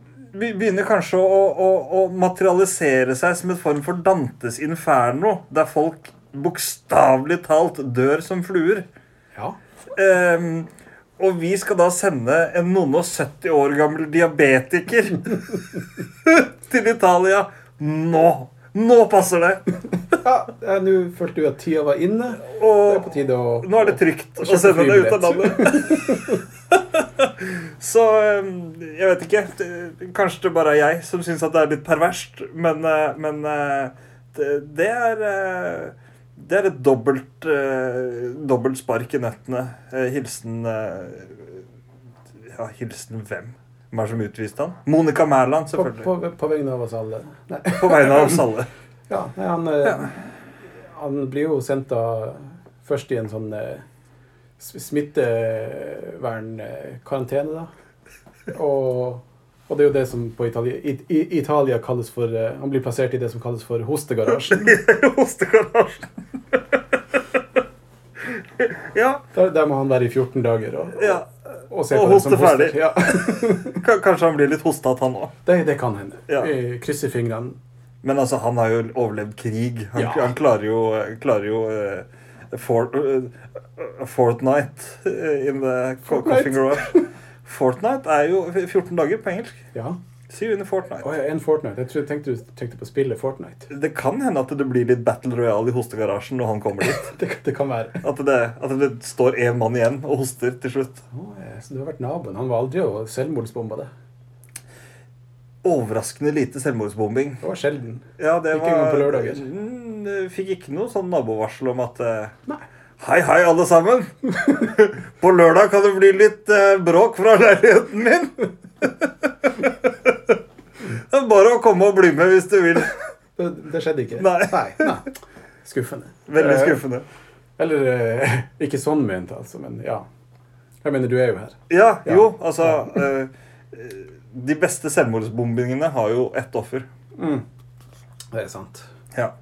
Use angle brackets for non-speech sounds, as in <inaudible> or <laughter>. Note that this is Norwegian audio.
be- Begynner kanskje å, å, å materialisere seg som en form for Dantes inferno, der folk bokstavelig talt dør som fluer. Ja. Ehm, og vi skal da sende en noen og 70 år gammel diabetiker <laughs> til Italia nå. Nå passer det! <laughs> ja eh, Nå følte du at tida var inne. Det er Og på tide å nå er det trygt Og å sende kjøpe deg ut av flybillett. landet. <laughs> Så ehm, jeg vet ikke. Det- Kanskje det bare er jeg som syns at det er litt perverst, men, eh, men eh, det, det er eh, det er et dobbelt, eh, dobbelt spark i nøttene. Eh, Hilsen eh, Ja, hilsen hvem? Hvem er det som utviste han? Monica Mæland, på, selvfølgelig. På, på, på vegne av oss alle. Nei. vegne av oss alle. Ja, nei, han, eh, han blir jo sendt da først i en sånn eh, s- smittevernkarantene, da. Og, og det er jo det som på Italia, i, i Italia kalles for eh, Han blir plassert i det som kalles for <laughs> hostegarasjen. Hostegarasjen. <laughs> ja, Der, der må han være i 14 dager og, ja. og se Og på den som hoste hoster. ferdig. Ja. K kanskje han blir litt hostete, han òg. Det, det kan hende. Ja. Vi krysser fingrene. Men altså, han har jo overlevd krig. Han, Ja. han klarer jo, klarer jo eh, for, eh, Fortnite eh, in the co- Fortnite. coffee garage. Fortnite er jo 14 dager på engelsk. Ja. Syv under Fortnite. Å ja, en Fortnite. Jeg trodde, tenkte du tenkte på spillet Fortnite. <laughs> Det kan hende at det blir litt Battle Royale i hostegarasjen når han kommer dit. Det, det kan være. At det, at det står én mann igjen og hoster til slutt. Å, ja, så du har vært naboen. Han var aldri å selvmordsbombe det. Overraskende lite selvmordsbombing. Det var sjelden. Ja, det Ikke var engang på lørdager. Mm, det Fikk ikke noe sånn nabovarsel om at eh, Nei. Hei, hei, alle sammen. <laughs> På lørdag kan det bli litt eh, bråk fra leiligheten min. <laughs> Det er bare å komme og bli med hvis du vil. Det, det skjedde ikke. Nei. Nei. Skuffende. Veldig Eh, skuffende. Eller eh, ikke sånn ment, altså, men ja. Jeg mener, du er jo her. Ja, ja. jo, altså eh, De beste selvmordsbombingene har jo ett offer. Det er sant. Mm. Ja.